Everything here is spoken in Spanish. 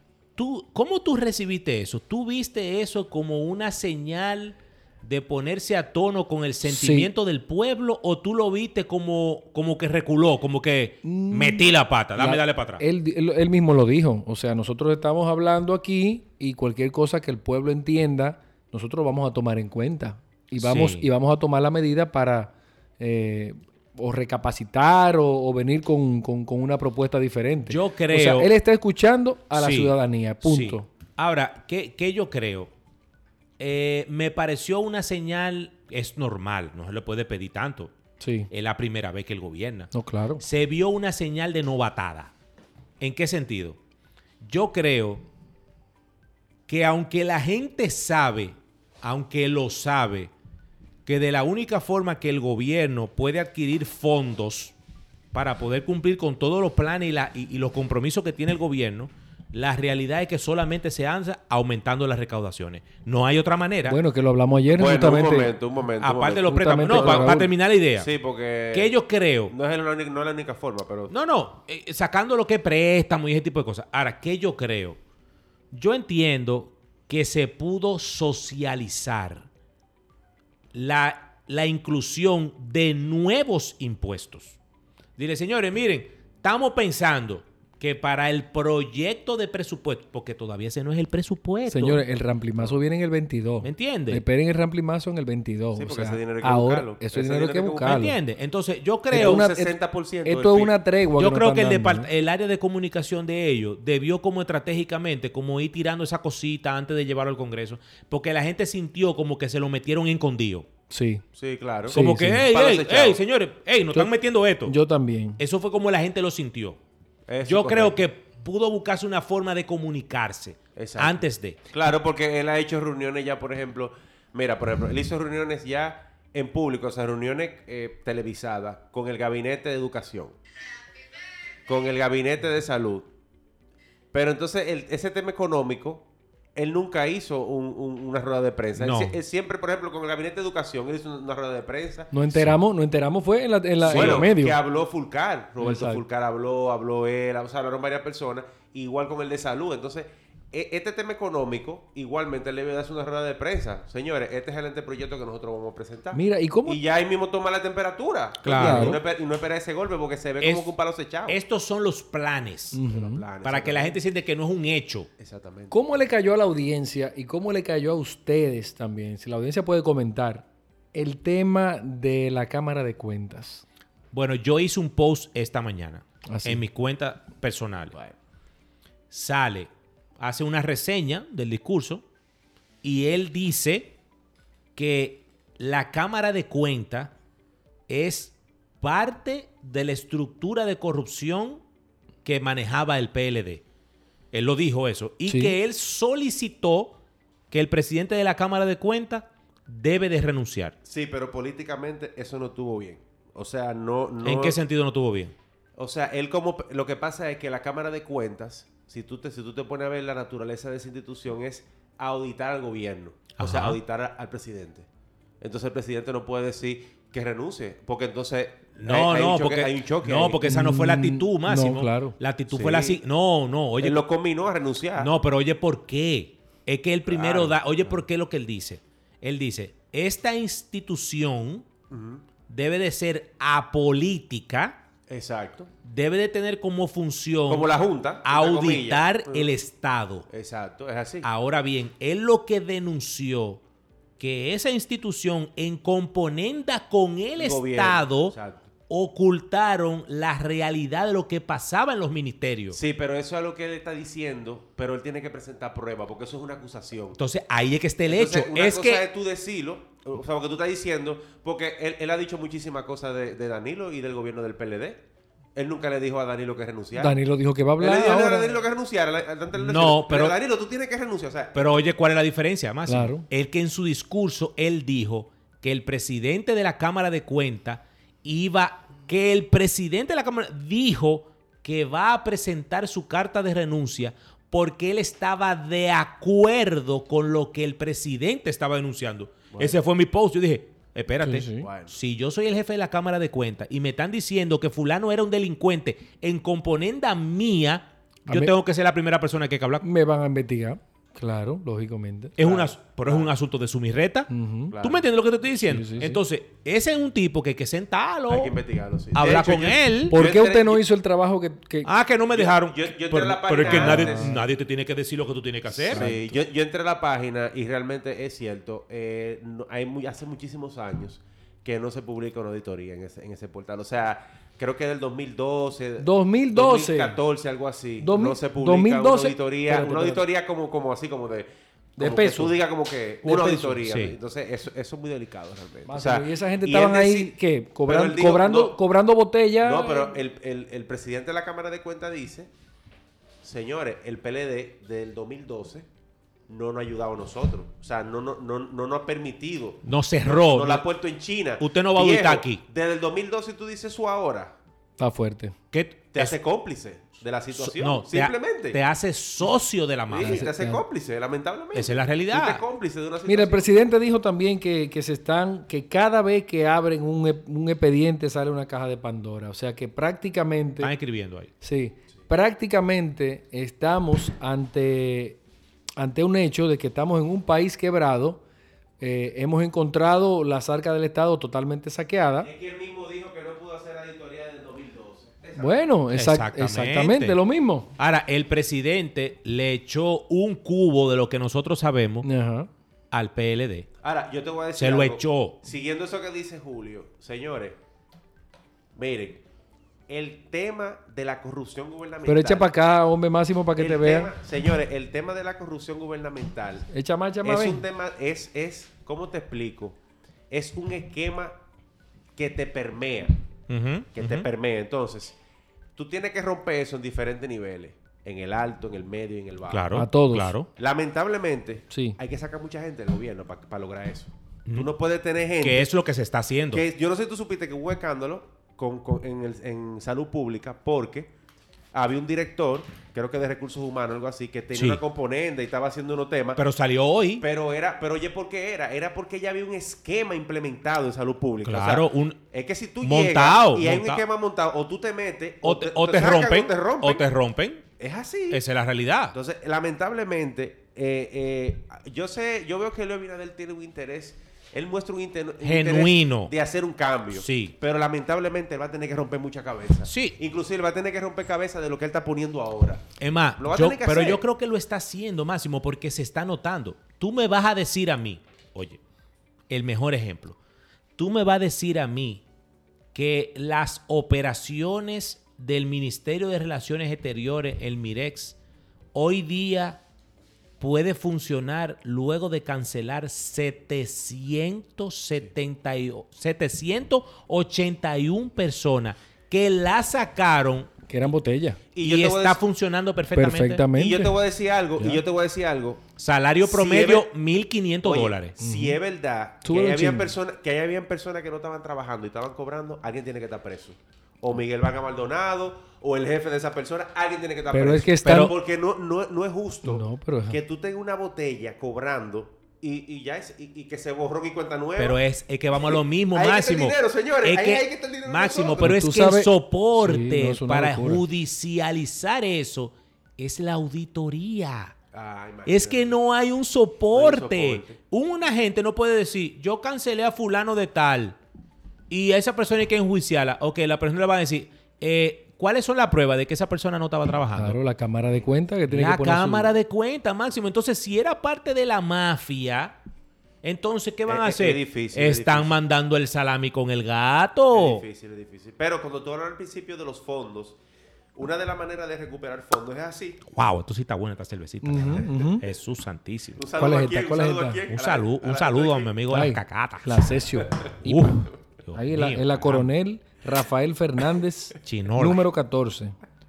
¿Tú, ¿Cómo tú recibiste eso? ¿Tú viste eso como una señal de ponerse a tono con el sentimiento del pueblo o tú lo viste como, como que reculó, como que metí la pata, dame, La- dale para atrás? Él, él- él mismo lo dijo. O sea, nosotros estamos hablando aquí y cualquier cosa que el pueblo entienda, nosotros vamos a tomar en cuenta. Y vamos, Sí. y vamos a tomar la medida para eh, o recapacitar o, o venir con, con- con una propuesta diferente. Yo O sea, creo- él está escuchando a la Sí, ciudadanía. Punto. sí. Ahora, ¿qué, qué yo creo? Eh, me pareció una señal, es normal, no se le puede pedir tanto. Sí. Es la primera vez que él gobierna. No, claro. se vio una señal de novatada. ¿En qué sentido? Yo creo que aunque la gente sabe, aunque lo sabe, que de la única forma que el gobierno puede adquirir fondos para poder cumplir con todos los planes y, la- y- y los compromisos que tiene el gobierno, la realidad es que solamente se alza aumentando las recaudaciones. No hay otra manera. Bueno, que lo hablamos ayer Bueno, un justamente. momento, un momento. un aparte de los momento. préstamos. justamente No, con para Raúl. terminar la idea. Sí, eh, porque... que yo creo No es, la única, no es la única forma, pero... No, no, eh, sacando lo que es préstamo y ese tipo de cosas. Ahora, ¿qué yo creo? Yo entiendo que se pudo socializar la, la inclusión de nuevos impuestos. Dile, señores, miren, estamos pensando que para el proyecto de presupuesto, porque todavía ese no es el presupuesto. Señores, el ramplimazo viene en el 22. ¿Me entiende? Esperen el ramplimazo en el 22. Sí, o porque sea, ese dinero hay que ahora, buscarlo. Ese Ese dinero hay dinero que hay que ¿Me buscarlo. entiende? Entonces, yo Esto creo... es una- 60% del Esto es PIB. una tregua. Yo nos creo están que el, dando, depart- ¿eh? el área de comunicación de ellos debió como estratégicamente, como ir tirando esa cosita antes de llevarlo al Congreso, porque la gente sintió como que se lo metieron en condío. Sí. Sí, claro. Sí, Como que, ey, Palo ey, acechado. ey, señores, ey, nos Yo- están metiendo esto. Yo también. Eh, Eso fue como la gente lo sintió. Eso Yo es creo correcto. que pudo buscarse una forma de comunicarse Exacto. antes de. Claro, porque él ha hecho reuniones ya, por ejemplo... Mira, por ejemplo, él hizo reuniones ya en público, o sea, reuniones eh, televisadas con el Gabinete de Educación, con el Gabinete de Salud. Pero entonces, el- ese tema económico, él nunca hizo un- un- una rueda de prensa. Él No. sie- él siempre, por ejemplo, con el Gabinete de Educación, él hizo una rueda de prensa. Nos enteramos, nos enteramos fue en, la, en, la- en Bueno, los medios. que habló Fulcar. Roberto Exacto. Fulcar habló, habló él, o sea, hablaron varias personas. Igual con el de salud. Entonces, e- este tema económico, igualmente le voy a dar una rueda de prensa. Señores, este es el anteproyecto que nosotros vamos a presentar. Mira, ¿y cómo? Y ya ahí mismo toma la temperatura. Claro. Y no, espera, y no espera ese golpe porque se ve Es- como que un palo se echaba. Estos son los planes. Pero plan, Para que la gente siente que no es un hecho. Exactamente. ¿Cómo le cayó a la audiencia y cómo le cayó a ustedes también? Si la audiencia puede comentar el tema de la Cámara de Cuentas. Bueno, yo hice un post esta mañana Ah, sí. en mi cuenta personal. Sale, hace una reseña del discurso y él dice que la Cámara de Cuentas es parte de la estructura de corrupción que manejaba el PLD. Él lo dijo eso. Y Sí. que él solicitó que el presidente de la Cámara de Cuentas debe de renunciar. Sí, pero políticamente eso no estuvo bien. O sea, no, no. ¿En qué sentido no tuvo bien? O sea, él como lo que pasa es que la Cámara de Cuentas, si tú te, si tú te pones a ver la naturaleza de esa institución, es auditar al gobierno. O sea, Ajá. auditar a- al presidente. Entonces el presidente no puede decir que renuncie, porque entonces No, hay- hay un no, choque- porque, hay un choque. no ahí. porque esa no fue la actitud, Mm, Máximo. no, claro. La actitud Sí. fue la... si- No, no, oye. él lo combinó a renunciar. No, pero oye, ¿por qué? Es que él primero Claro, da... Oye, ¿por qué lo que él dice? Él dice, esta institución debe de ser apolítica, Exacto. debe de tener como función Como la Junta. entre auditar comillas. el Estado. Exacto, es así. Ahora bien, él lo que denunció que esa institución en componenda con el, El gobierno, Estado exacto. ocultaron la realidad de lo que pasaba en los ministerios. Sí, pero eso es lo que él está diciendo, pero él tiene que presentar pruebas, porque eso es una acusación. Entonces, ahí es que está el Entonces, hecho. una Es cosa que es tú decirlo, o sea, lo que tú estás diciendo, porque él, él ha dicho muchísimas cosas de, de Danilo y del gobierno del PLD. Él nunca le dijo a Danilo que renunciara. Danilo dijo que va a Él le hablar. dijo a ahora. Danilo que renunciara. la- antes de la No, elección. pero- Danilo, tú tienes que renunciar. O sea, Pero oye, ¿cuál es la diferencia, más Claro. El que en su discurso él dijo que el presidente de la Cámara de Cuentas iba, que el presidente de la Cámara dijo que va a presentar su carta de renuncia porque él estaba de acuerdo con lo que el presidente estaba denunciando. Ese fue mi post. Yo dije, espérate, Sí, sí. Bueno. si yo soy el jefe de la Cámara de Cuentas y me están diciendo que fulano era un delincuente en componenda mía, A yo mí- tengo que ser la primera persona que hay que hablar. Me van a investigar. Claro, lógicamente. Es un as- pero es un asunto de su mirreta. Ujú. Claro. ¿Tú me entiendes lo que te estoy diciendo? Sí, sí, sí. Entonces, ese es un tipo que hay que sentarlo, hay que investigarlo. sí. hablar De hecho, con yo- él. ¿Por Yo qué entré- usted no yo- hizo el trabajo que... que- Ah, que no me dejaron. yo- yo entré pero, a la pero es que página nadie, antes. nadie te tiene que decir lo que tú tienes que hacer. Sí, yo, yo entré a la página y realmente es cierto. eh, no- hay muy, hace muchísimos años que no se publica una auditoría en ese, en ese portal. O sea, creo que del 2012. 2012. 2014, algo así. Dos mil- no se publica 2012. una auditoría. Espérate, una espérate. auditoría como, como así, como de. como que peso. tú digas como que una peso, auditoría. sí. Entonces, eso, eso es muy delicado realmente. Más O sea, o menos, y esa gente y estaban él ahí, deci- ¿qué? pero Cobran- él dijo, cobrando, no. cobrando eh, botellas. No, pero el, el- el presidente de la Cámara de Cuentas dice, señores, el PLD del 2012 no nos ha ayudado a nosotros. O sea, no, no, no, no nos ha permitido. No cerró. Nos la ha puesto en China. Usted no va a Viejo, auditar aquí. Desde el 2012 tú dices eso ahora. Está fuerte. ¿Qué? Te Es- hace cómplice de la situación. no, te ha- simplemente. Te, hace socio de la Sí, madre. te hace cómplice, lamentablemente. Esa es la realidad. Tú te cómplice de una situación. Mira, el presidente dijo también que, que se están, que cada vez que abren un, e- un expediente sale una caja de Pandora. O sea que prácticamente, Están escribiendo ahí. sí, prácticamente estamos ante, ante un hecho de que estamos en un país quebrado. Eh, hemos encontrado la arcas del Estado totalmente saqueada. Es que él mismo dijo que no pudo hacer auditoría del 2012. Bueno, exac- Exactamente. exactamente. lo mismo. Ahora, el presidente le echó un cubo de lo que nosotros sabemos Ajá. al PLD. Ahora, yo te voy a decir. Se lo algo. echó. Siguiendo eso que dice Julio, señores, miren, el tema de la corrupción gubernamental. Pero echa para acá, hombre máximo, para que el te tema- vean. Señores, el tema de la corrupción gubernamental Echa más, echa más. es ven. un tema, es, es, ¿cómo te explico? Es un esquema que te permea. Ujú, que te ujú. permea. Entonces, tú tienes que romper eso en diferentes niveles. En el alto, en el medio y en el bajo. Claro. A todos. Claro. Lamentablemente, Sí. hay que sacar mucha gente del gobierno para lograr eso. Tú no puedes tener gente Que es lo que se está haciendo. que yo no sé si tú supiste que hubo escándalo con, con- en, el- en salud pública porque había un director, creo que de recursos humanos, algo así, que tenía Sí. una componente y estaba haciendo unos temas. Pero, Pero salió hoy. era, pero oye, ¿por qué era? Era porque ya había un esquema implementado en salud pública. O sea, Claro, un- es que si tú Montado, llegas y hay un montado. esquema montado, o tú te metes, o te, o te sacan, rompen, o te rompen. o te rompen. Es así. Esa es la realidad. Entonces, lamentablemente, eh, eh, yo sé, yo veo que Luis Abinader tiene un interés. Él muestra un, inter- un Genuino. interés de hacer un cambio. Sí. Pero lamentablemente él va a tener que romper mucha cabeza. Sí. Inclusive él va a tener que romper cabeza de lo que él está poniendo ahora. Es más, Lo va a yo- tener que pero hacer. yo creo que lo está haciendo, Máximo, porque se está notando. Tú me vas a decir a mí, oye, el mejor ejemplo. Tú me vas a decir a mí que las operaciones del Ministerio de Relaciones Exteriores, el MIREX, hoy día puede funcionar luego de cancelar 770 y- 781 personas que la sacaron Que eran botellas. Y y, yo te voy a está dec- funcionando perfectamente. Perfectamente. Y yo te voy a decir algo, y yo te voy a decir algo. Salario Si promedio, eres- 1.500 Oye, dólares. Si es verdad que Súbele ahí un habían chin. personas que ahí habían personas que no estaban trabajando y estaban cobrando, alguien tiene que estar preso. O Miguel Vaga Maldonado, o el jefe de esa persona, alguien tiene que estar Pero preso. es que están- Pero porque no, no, no es justo No, pero- que tú tengas una botella cobrando y, y ya es- y, y que se borró y cuenta nueva. Pero es, es que vamos a lo mismo, Ahí que está el máximo. dinero, señores. Es Ahí- que- ahí que está el dinero de máximo, nosotros. pero es Tú que el sabes- Sí, no, soporte es una para locura. judicializar eso es la auditoría. Ay, Ah, imagínate. Es que no hay un soporte. soporte. Una gente no puede decir, yo cancelé a fulano de tal y a esa persona hay que enjuiciarla. Ok, la persona le va a decir, eh, ¿cuáles son las pruebas de que esa persona Ah, no estaba trabajando? Claro, la cámara de cuenta que tiene La que poner su- cámara de cuenta, Máximo. Entonces, si era parte de la mafia, entonces, ¿qué van Es- a es- hacer? Eh, es difícil, es Están difícil. mandando el salami con el gato. Es difícil, es difícil. Pero cuando tú hablas al principio de los fondos, una de las maneras de recuperar fondos es así. Wow, esto sí está buena esta cervecita. Este, Ujú, ujú. Jesús santísimo. Un ¿Cuál es saludo a esta? quién, un ¿Cuál es saludo a esta? quién. Un A la- saludo, a la- un saludo a mi quién. amigo de Ay, las cacatas. La sesión. Uf, Dios Ahí en la, mío, en la caramba. coronel Rafael Fernández, Chinola. número 14,